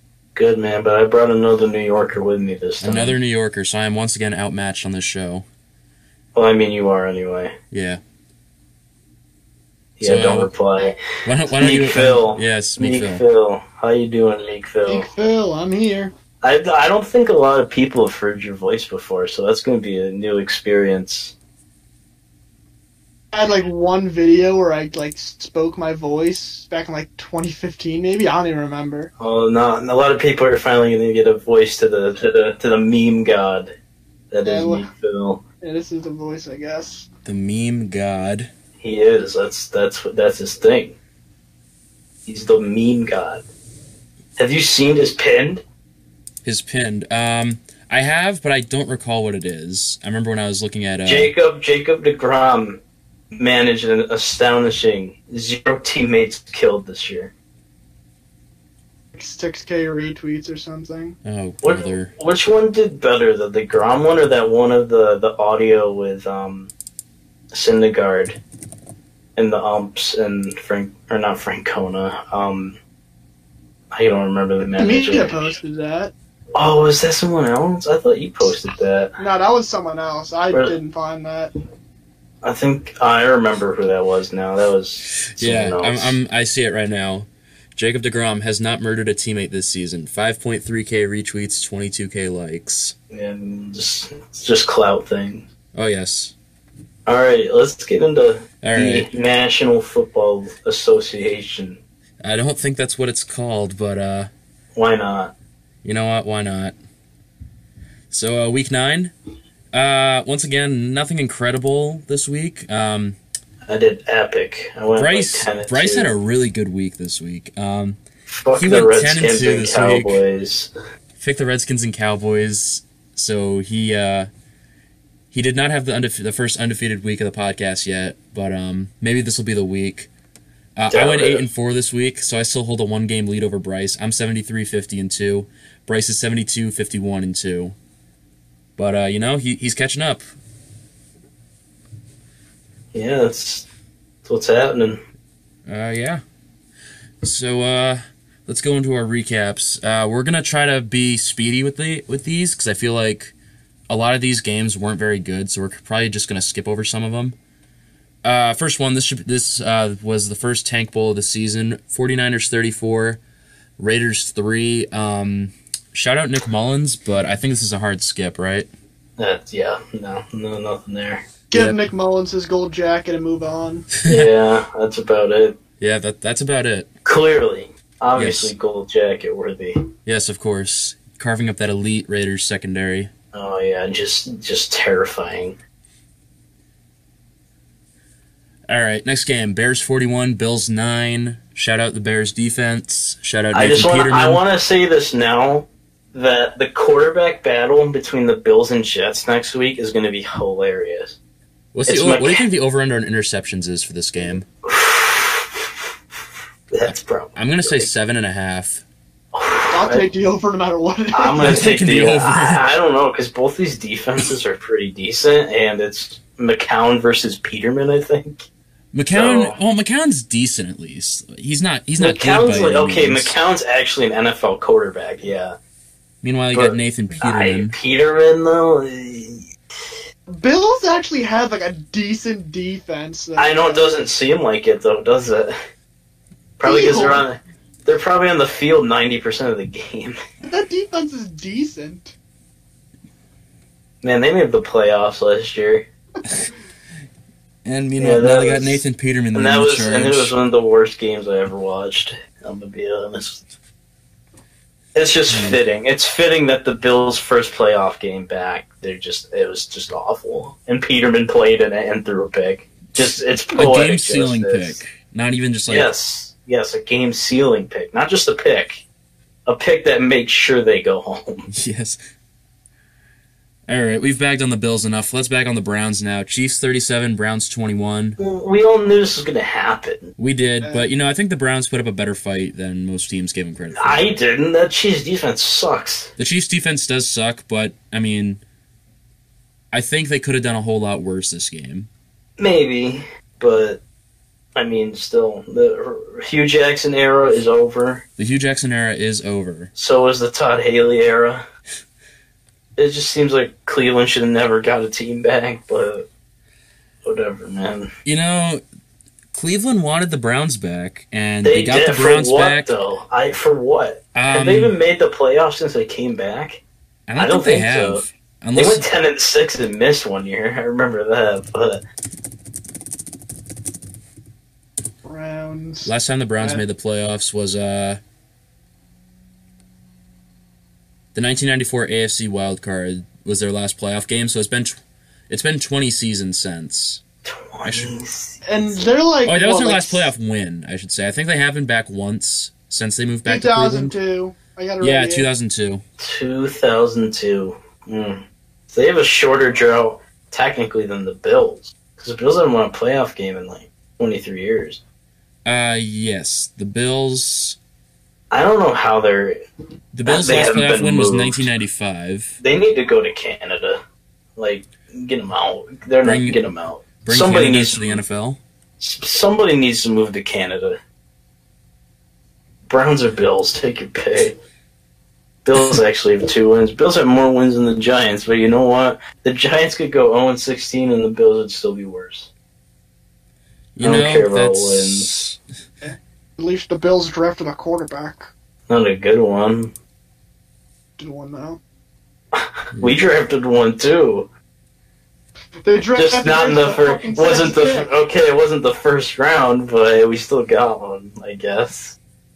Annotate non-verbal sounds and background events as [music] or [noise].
Good man, but I brought another New Yorker with me this time. Another New Yorker, so I am once again outmatched on this show. Well, I mean, you are anyway. Yeah. Yeah, So, don't uh, reply. Why don't, why don't Meek you? Phil. Yes, Meek Meek Phil. Phil, how you doing, Meek Phil? Big Phil, I'm here. I, I don't think a lot of people have heard your voice before, so that's going to be a new experience. I had like one video where I like spoke my voice back in like 2015, maybe I don't even remember. Oh, not a lot of people are finally going to get a voice to the to the to the meme god. That is Yeah, well- Meek Phil. Yeah, this is the voice, I guess. The meme god. He is. That's that's what that's his thing. He's the meme god. Have you seen his pinned? His pinned. Um, I have, but I don't recall what it is. I remember when I was looking at. Uh, Jacob Jacob Degrom managed an astonishing zero teammates killed this year. Like 6k retweets or something. Oh, What- brother. Which one did better, the Degrom one or that one of the the audio with um, Syndergaard and the umps and Frank or not Francona? Um, I don't remember the The media manager. posted that. Oh, was that someone else? I thought you posted that. No, that was someone else. I Really? didn't find that. I think I remember who that was now. That was someone Yeah, I'm, else. I'm. I see it right now. Jacob Degrom has not murdered a teammate this season. 5.3k retweets, 22k likes. and just it's just clout thing. Oh yes. All right, let's get into All right. the National Football Association. I don't think that's what it's called, but uh, Why not? you know what? Why not? So uh, week nine. Uh, once again, nothing incredible this week. Um, I did epic. I went Bryce like 10 and Bryce two. had a really good week this week. Um, fuck he the went 10 and Redskins two and, this week. Cowboys. picked the Redskins and Cowboys, so he uh, he did not have the undefe- the first undefeated week of the podcast yet, but um, maybe this will be the week. Uh, I Doubt went it. eight and four this week, so I still hold a one game lead over Bryce. I'm 73 50 and two. Bryce is 72 51 and two. But uh, you know he, he's catching up. Yeah, that's, that's what's happening. Uh, yeah. So uh, let's go into our recaps. Uh, we're gonna try to be speedy with the with these because I feel like a lot of these games weren't very good, so we're probably just gonna skip over some of them. Uh, first one. This should, this uh, was the first Tank Bowl of the season. 49ers 34, Raiders three. Um, shout out Nick Mullins, but I think this is a hard skip, right? [laughs] That yeah, no, no, nothing there. Give Yep. Nick Mullins his gold jacket and move on. yeah, that's about it. Yeah, that that's about it. Clearly, obviously, Yes. gold jacket worthy. Yes, of course. Carving up that elite Raiders secondary. Oh yeah, just just terrifying. All right, next game: Bears forty-one, Bills nine. Shout out the Bears defense. Shout out I Nathan just want Peterman. I want to say this now that the quarterback battle between the Bills and Jets next week is going to be hilarious. [sighs] What's the it's o- my- what do you think the over/under on interceptions is for this game? That's probably. I'm gonna say seven and a half. I'll take the over no matter what it is. [laughs] I'm going I'm to take taking the. the over. I, I don't know because both these defenses are pretty decent, and it's McCown versus Peterman. I think McCown. So- Well, McCown's decent at least. He's not. He's not. good by McCown's like any okay. means. McCown's actually an NFL quarterback. Yeah, Meanwhile, you but got Nathan I, Peterman. Peterman though. eh, Bills actually had like a decent defense. though. I know it doesn't seem like it though, does it? Probably because they're on. They're probably on the field ninety percent of the game. [laughs] That defense is decent. Man, they made the playoffs last year, and meanwhile, Yeah, now that they got was- Nathan Peterman and leading that the was charge. and it was one of the worst games I ever watched. I'm gonna be honest. It's just Mm. fitting. It's fitting that the Bills' first playoff game back, they're just it was just awful. And Peterman played in it and threw a pick. Just it's a poetic game ceiling justice. pick. Not even just like. yes, yes, a game ceiling pick, not just a pick, a pick that makes sure they go home. [laughs] Yes. All right, we've bagged on the Bills enough. Let's bag on the Browns now. Chiefs 37, Browns 21. We all knew this was gonna happen. We did, Uh, but you know, I think the Browns put up a better fight than most teams gave them credit for. I didn't. That Chiefs defense sucks. the Chiefs defense does suck, but I mean, I think they could have done a whole lot worse this game. Maybe, but I mean, still, the Hugh Jackson era is over. The Hugh Jackson era is over. So is the Todd Haley era. It just seems like Cleveland should have never got a team back, but whatever, man. You know, Cleveland wanted the Browns back, and They, they, got did the it for Browns what back. though? I for what? have Um, they even made the playoffs since they came back? I don't, I don't think they think so. have. They Unless went ten and six and missed one year. I remember that, but Browns. last time the Browns Yeah. made the playoffs was uh, the 1994 AFC Wild Card was their last playoff game. So it's been tw- it's been 20 seasons since. twenty. And they're like. Oh, that was what, their like last playoff win, I should say. I think they have been back once since they moved back to Cleveland. 2002. I got it Yeah, right here. 2002. 2002. Mm. So they have a shorter drought technically than the Bills because the Bills haven't won a playoff game in like 23 years. Uh, yes, the Bills. I don't know how they're. The Bills' They last haven't playoff been win was moved. 1995. They need to go to Canada. Like, get them out. They're Bring- not get them out. Bring Somebody Somebody needs- to the NFL. S- Somebody needs to move to Canada. Browns or Bills, take your pick. Bills actually have two wins. Bills have more wins than the Giants, but you know what? The Giants could go 0 16 and the Bills would still be worse. You I don't know, care about that's wins. At least the Bills drafted a quarterback. Not a good one. Did one now. Hmm. We drafted one too. They drafted Just not in the fucking first. Wasn't second the pick. okay? It wasn't the first round, but we still got one. I guess.